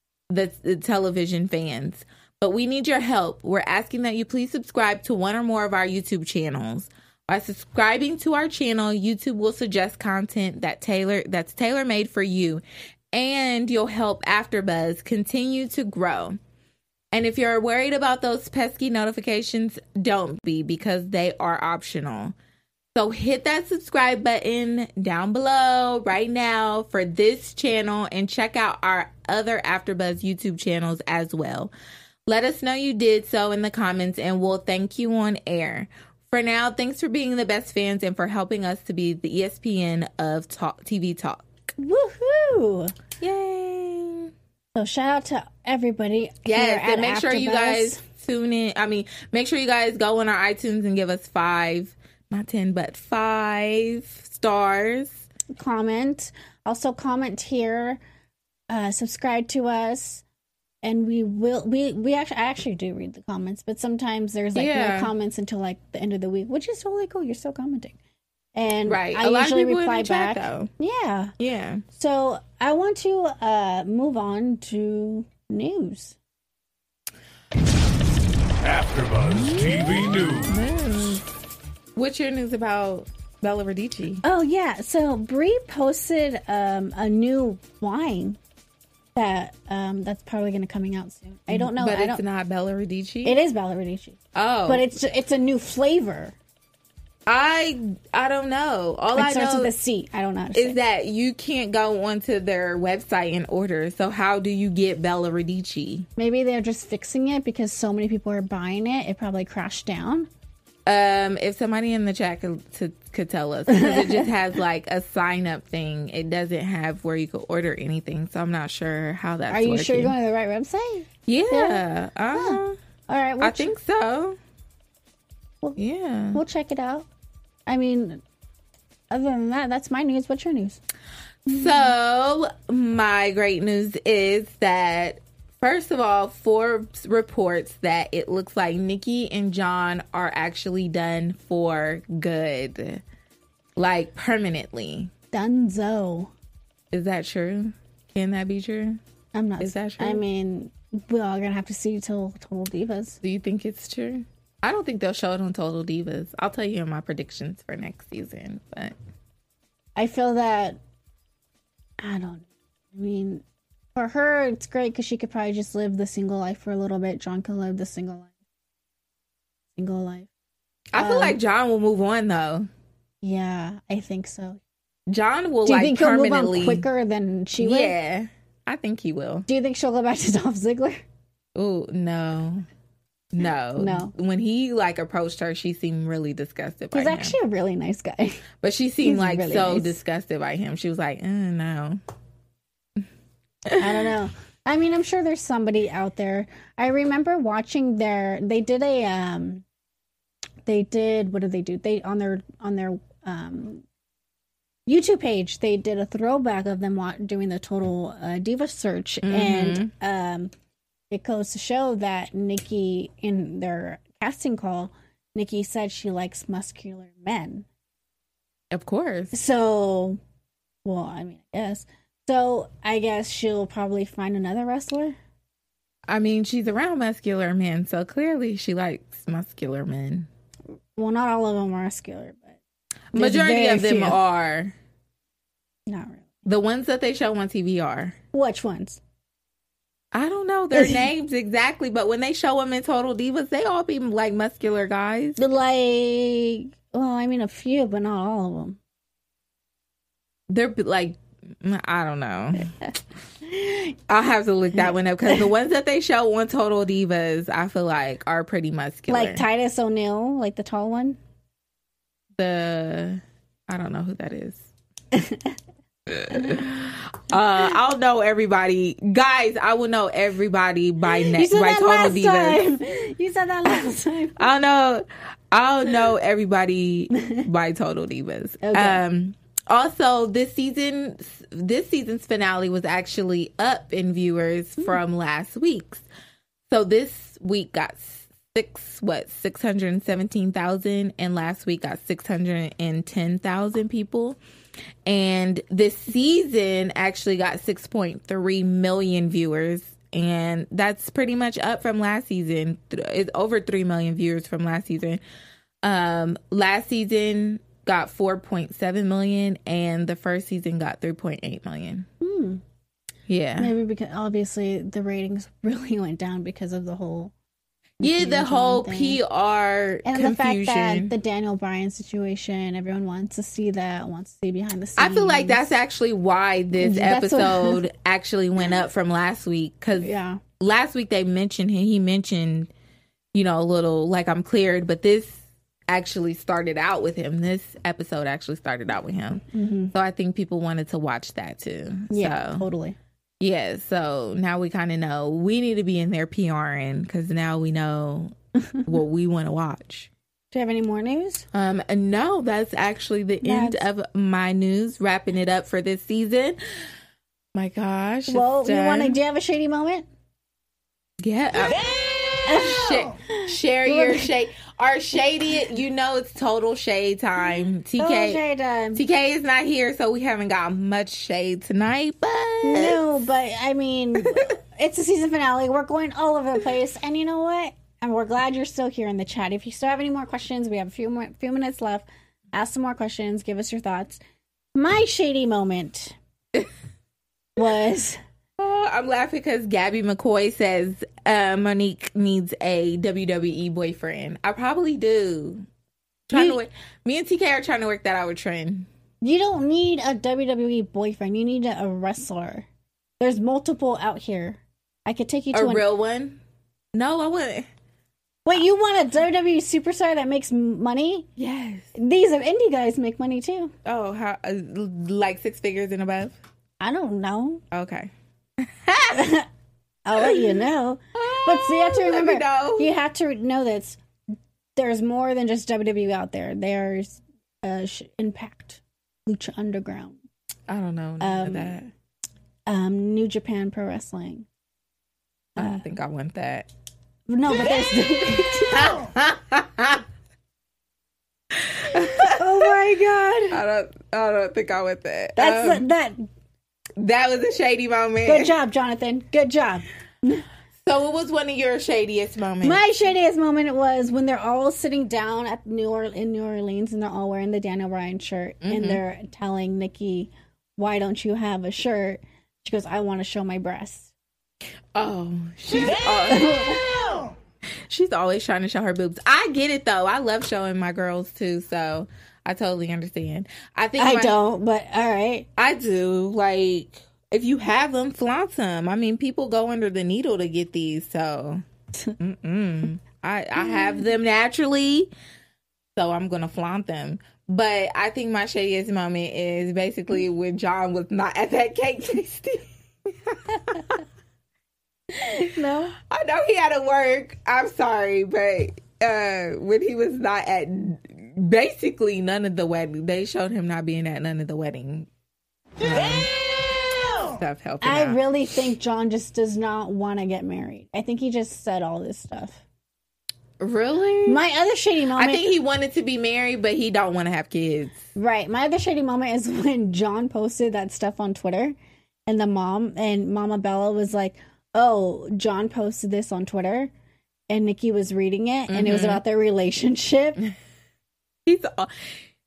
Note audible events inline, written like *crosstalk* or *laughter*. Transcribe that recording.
the, the television fans. But we need your help. We're asking that you please subscribe to one or more of our YouTube channels. By subscribing to our channel, YouTube will suggest content that tailor that's tailor made for you, and you'll help AfterBuzz continue to grow. And if you're worried about those pesky notifications, don't be because they are optional. So hit that subscribe button down below right now for this channel and check out our other AfterBuzz YouTube channels as well. Let us know you did so in the comments and we'll thank you on air. For now, thanks for being the best fans and for helping us to be the ESPN of talk, TV talk. Woohoo! Yay! So shout out to everybody. Yes, and make sure you guys tune in. I mean, make sure you guys go on our iTunes and give us five, not 10, but five stars. comment. Also comment here. Uh, subscribe to us. And we will we we actually I actually do read the comments, but sometimes there's like Yeah. no comments until like the end of the week, which is totally cool. You're still commenting. And Right. I A lot of usually people in reply the chat, back. though. Yeah. Yeah. So I want to uh move on to news. AfterBuzz TV News. What's your news about Bella Radici? Oh yeah, so Brie posted um, a new wine that um that's probably going to coming out soon. I don't know. but I it's don't. not Bella Radici. it is Bella Radici, oh, but it's it's a new flavor. I I don't know. All It I starts know with a C. I don't know. How to say. is that you can't go onto their website and order. So how do you get Bella Radici? Maybe they're just fixing it because so many people are buying it. It probably crashed down. Um, if somebody in the chat could to, could tell us, because it just has *laughs* like a sign up thing. It doesn't have where you could order anything, so I'm not sure how that's. Are you working. sure you're going to the right website? Yeah, uh, All right, we'll I ch- think so. Well- yeah. we'll check it out. I mean, other than that, that's my news. What's your news? So, my great news is that, first of all, Forbes reports that it looks like Nikki and John are actually done for good, like permanently. Dunzo. Is that true? Can that be true? I'm not. Is that true? I mean, we're all gonna have to see till Total Divas. Do you think it's true? I don't think they'll show it on Total Divas. I'll tell you in my predictions for next season, but I feel that. I don't. I mean, for her, it's great because she could probably just live the single life for a little bit. John can live the single life. Single life. I feel Um, like John will move on though. Yeah, I think so. John will Do you like think he'll move on quicker than she would? Yeah, I think he will. Do you think she'll go back to *laughs* Dolph Ziggler? Oh no, no, No. When he like approached her, she seemed really disgusted by He's him. actually a really nice guy. but she *laughs* seemed he's like really so nice. disgusted by him. She was like, uh, "No." I don't know. I mean, I'm sure there's somebody out there. I remember watching their. They did a. Um, they did. What did they do? They on their on their um, YouTube page. They did a throwback of them doing the total uh, diva search, and um, it goes to show that Nikki in their casting call, Nikki said she likes muscular men. Of course, So, well, I mean, I guess. So I guess she'll probably find another wrestler. I mean she's around muscular men, so clearly she likes muscular men. Well, not all of them are muscular, but Majority of them few. are not really. the ones that they show on TV are. Which ones? I don't know their *laughs* names exactly, but when they show them in Total Divas, they all be like muscular guys. But Like, well, I mean, a few, but not all of them. They're like, I don't know. I'll have to look that one up because the ones that they show on Total Divas, I feel like are pretty muscular. Like Titus O'Neil, like the tall one. the, I don't know who that is. *laughs* uh, I'll know everybody, guys. I will know everybody by You next said by that Total last Divas. time. You said that last *laughs* time. I'll know I'll know everybody by Total Divas. Okay. Um also this season this season's finale was actually up in viewers Hmm. from last week's. So this week got six what 617,000 and last week got 610,000 people. And this season actually got 6.3 million viewers and that's pretty much up from last season. It's over 3 million viewers from last season. Um last season got 4.7 million and the first season got 3.8 million. Hmm. Yeah. Maybe because obviously the ratings *laughs* really went down because of the whole Yeah, the whole thing. PR and the fact that the Daniel Bryan situation, everyone wants to see that, wants to see behind the scenes. I feel like that's actually why this *laughs* That's what- episode *laughs* actually went up from last week because yeah. last week they mentioned him. He mentioned, you know, a little like I'm cleared, but this actually started out with him. This episode actually started out with him. So I think people wanted to watch that too. Mm-hmm. Yeah, So, totally. yeah. So now we kind of know we need to be in there PRing because now we know *laughs* what we want to watch. Do you have any more news? Um, no, that's actually the end of my news. Wrapping it up for this season. My gosh. Well, you want to? Do you have a shady moment? Yeah. uh, sh- share your shade. Our shady, you know, it's total shade time. TK, Oh, shade time. TK is not here, so we haven't got much shade tonight. But No, but I mean, *laughs* it's a season finale. We're going all over the place, and you know what? And we're glad you're still here in the chat. If you still have any more questions, we have a few more few minutes left. Ask some more questions. Give us your thoughts. My shady moment *laughs* was I'm laughing because Gabby McCoy says uh, Monique needs a WWE boyfriend. I probably do. Trying You- to work, me and TK are trying to work that out with Trent. You don't need a WWE boyfriend. You need a, a wrestler. There's multiple out here. I could take you to A an- real one? No, I wouldn't. Wait, you want a WWE superstar that makes money? Yes. These are indie guys make money too. Oh, how uh, like six figures and above? I don't know. Okay. *laughs* I'll let you know. But so you have to remember, know. you have to know that there's more than just WWE out there. There's uh, sh- Impact, Lucha Underground, I don't know Um, that. um, New Japan Pro Wrestling. I don't think I want that. No, but there's. *laughs* *laughs* oh my god, I don't. I don't think I want that. that's Um, that. That was a shady moment. Good job, Jonathan. Good job. So, what was one of your shadiest moments? My shadiest moment was when they're all sitting down at New or- in New Orleans and they're all wearing the Daniel Bryan shirt and mm-hmm. they're telling Nikki, "Why don't you have a shirt?" She goes, "I want to show my breasts." oh, she's al- *laughs* she's always trying to show her boobs. I get it though. I love showing my girls too, so I totally understand. I think I my- don't, but all right. I do. Like, if you have them, flaunt them. I mean, people go under the needle to get these, so *laughs* mm-mm. I I have them naturally, so I'm gonna flaunt them. But I think my shadiest moment is basically when John was not at that cake tasting. *laughs* No, I know he had to work. I'm sorry, but uh when he was not at basically none of the wedding, they showed him not being at none of the wedding. um, stuff helping I out. really think John just does not want to get married. I think he just said all this stuff. really. My other shady moment, I think he wanted to be married, but he don't want to have kids. right? My other shady moment is *laughs* when John posted that stuff on Twitter, and the mom and Mama Bella was like, "Oh, John posted this on Twitter," and Nikki was reading it, and it was about their relationship. *laughs* He's all,